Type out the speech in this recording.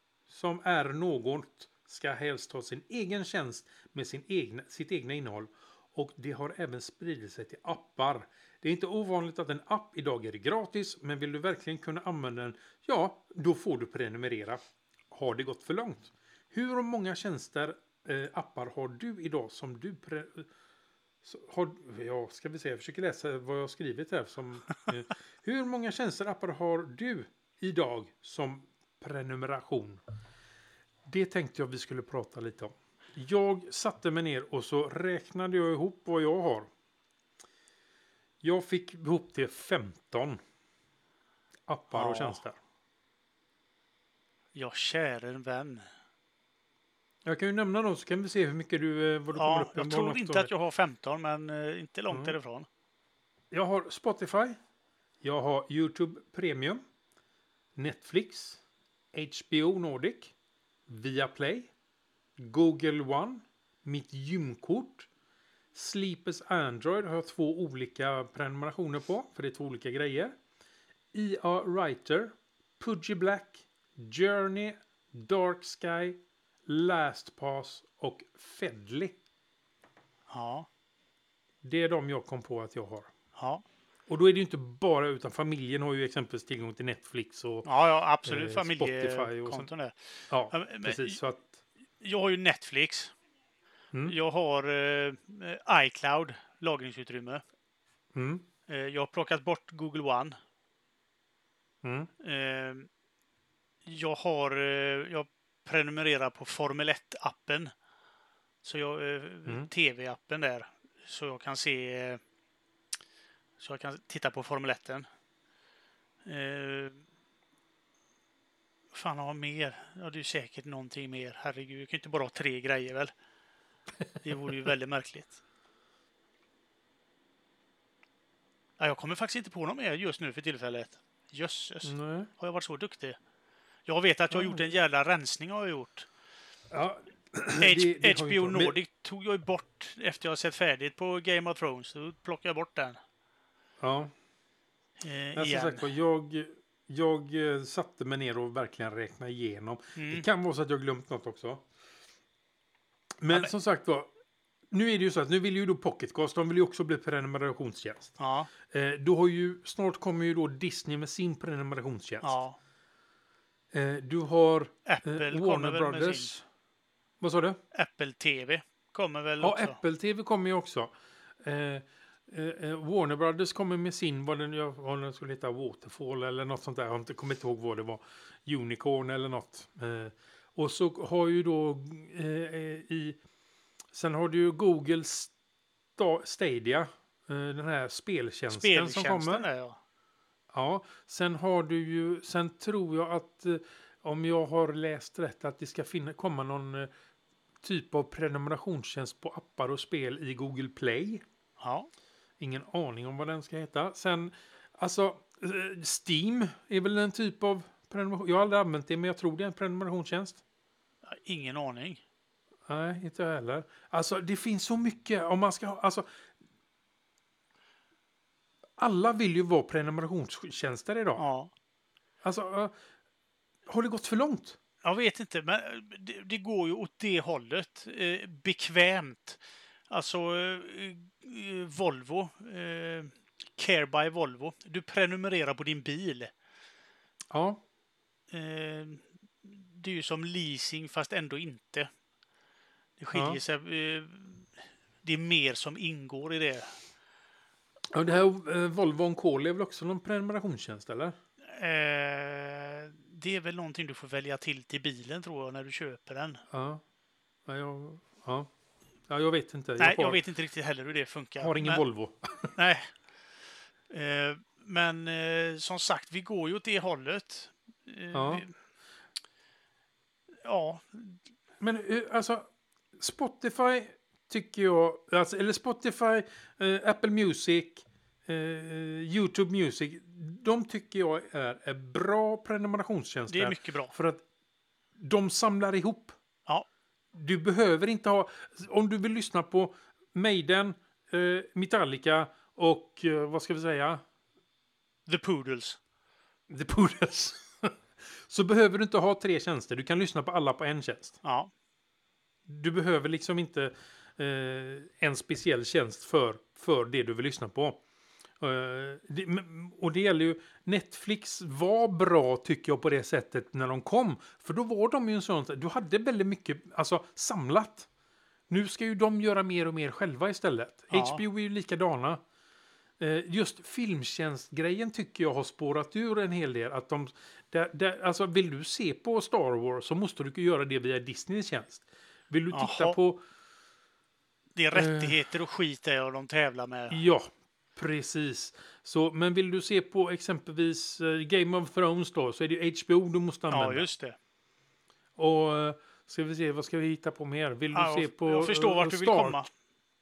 som är något ska helst ha sin egen tjänst med sin egna, sitt egna innehåll. Och det har även spridit sig till appar. Det är inte ovanligt att en app idag är gratis, men vill du verkligen kunna använda den, ja, då får du prenumerera. Har det gått för långt? Hur många tjänster, eh, appar har du idag som du pre- så har, ja, ska vi se, jag försöker läsa vad jag har skrivit här. Som, eh, hur många tjänster, appar har du idag som prenumeration? Det tänkte jag vi skulle prata lite om. Jag satte mig ner och så räknade jag ihop vad jag har. Jag fick ihop till 15 appar och Ja. tjänster. ja, käre vän. Jag kan ju nämna dem så kan vi se hur mycket du, eh, vad du kommer Ja, upp i. jag tror inte att jag har 15, men eh, inte långt Mm. därifrån. Jag har Spotify. Jag har YouTube Premium. Netflix. HBO Nordic. Viaplay. Google One. Mitt gymkort. Sleepers Android har jag två olika prenumerationer på. För det är två olika grejer. IA Writer. Pudgy Black. Journey. Dark Sky. LastPass och Fedly. Ja, Det är de jag kom på att jag har. ja, Och då är det ju inte bara, utan familjen har ju exempelvis tillgång till Netflix och ja, ja absolut. Eh, Spotify och Familjekonton där. ja, Ja, men- precis. Så att, Jag har ju Netflix. Mm. Jag har eh, iCloud, lagringsutrymme. mm, Eh, jag har plockat bort Google One. Mm. Eh, jag har eh, jag prenumererar på Formel 1-appen. Så jag, eh, Mm. TV-appen där. Så jag kan se eh, så jag kan titta på Formel 1. Eh, fan har mer? Ja, det är säkert någonting mer. Herregud, jag kan inte bara ha tre grejer väl? Det vore ju väldigt märkligt. Ja, jag kommer faktiskt inte på något mer just nu för tillfället. Jösses. Nej. Har jag varit så duktig? Jag vet att jag har gjort en jävla rensning har jag gjort. Ja, det- det HBO Nordic tog jag ju bort efter jag sett färdigt på Game of Thrones. Då plockade jag bort den. Ja. Eh, Men som igen. sagt jag, jag eh, satte mig ner och verkligen räknade igenom. Mm. Det kan vara så att jag glömt något också. Men, Ja, som sagt var, nu är det ju så att nu vill ju då Pocketcast, de vill ju också bli prenumerationstjänst. Ja, Eh, då har ju, snart kommer ju då Disney med sin prenumerationstjänst. ja. Eh, du har Apple eh, Warner Brothers. Vad sa du? Apple TV kommer väl Ja, också. Apple TV kommer ju också. Eh, eh, eh, Warner Brothers kommer med sin, vad den, vad den skulle heta, Waterfall eller något sånt där. Jag har inte kommit ihåg vad det var. Unicorn eller något. Eh, och så har ju då eh, eh, i... Sen har du ju Google Sta Stadia. Eh, den här speltjänsten, som Speltjänsten kommer. där ja. Ja, sen har du ju, sen tror jag att om jag har läst rätt att det ska finna, komma någon typ av prenumerationstjänst på appar och spel i Google Play. Ja, Ingen aning om vad den ska heta. Sen, alltså, eh, Steam är väl en typ av prenumeration. Jag har aldrig använt det, men jag tror det är en prenumerationstjänst. ingen aning. Nej, inte jag heller. Alltså, det finns så mycket. Om man ska ha, alltså, alla vill ju vara prenumerationstjänster idag. Ja. Alltså, eh, har det gått för långt? Jag vet inte, men eh, det, det går ju åt det hållet. Eh, bekvämt. Alltså eh, eh, Volvo, eh, Care by Volvo. Du prenumererar på din bil. Ja, det är ju som leasing fast ändå inte. Det skiljer Ja. sig. Det är mer som ingår i det. ja det här Volvo On Call är väl också någon prenumerationstjänst, eller? Det är väl någonting du får välja till till bilen tror jag när du köper den. Ja. Ja, jag, ja. Ja jag vet inte. Nej, har, jag vet inte riktigt heller hur det funkar. har ingen men, Volvo. Nej. Eh, men eh, som sagt, vi går ju åt det hållet. Eh, Ja. vi, ja, Men eh, alltså, Spotify tycker jag, alltså, eller Spotify, eh, Apple Music, eh, YouTube Music, de tycker jag är, är bra prenumerationstjänster. det är mycket bra. För att de samlar ihop. Du behöver inte ha, om du vill lyssna på Maiden, eh, Metallica och eh, vad ska vi säga? The Poodles. The Poodles. så behöver du inte ha tre tjänster. Du kan lyssna på alla på en tjänst. Ja, Du behöver liksom inte eh, en speciell tjänst för, för det du vill lyssna på. Eh, och det gäller ju, Netflix var bra tycker jag på det sättet när de kom. För då var de ju en sån, du hade väldigt mycket alltså, samlat. Nu ska ju de göra mer och mer själva istället. Ja. HBO är ju likadana. Eh, Just filmtjänstgrejen tycker jag har spårat ur en hel del. Att de, där, där, alltså vill du se på Star Wars så måste du göra det via Disneys tjänst. Vill du titta Jaha. på... det är Eh. rättigheter och skit där och de tävlar med. Ja, precis. Så, men vill du se på exempelvis eh, Game of Thrones då så är det HBO du måste använda. Ja, just det. Och eh, ska vi se, vad ska vi hitta på mer? Vill du Ja, se på jag förstår eh, vart du vill komma.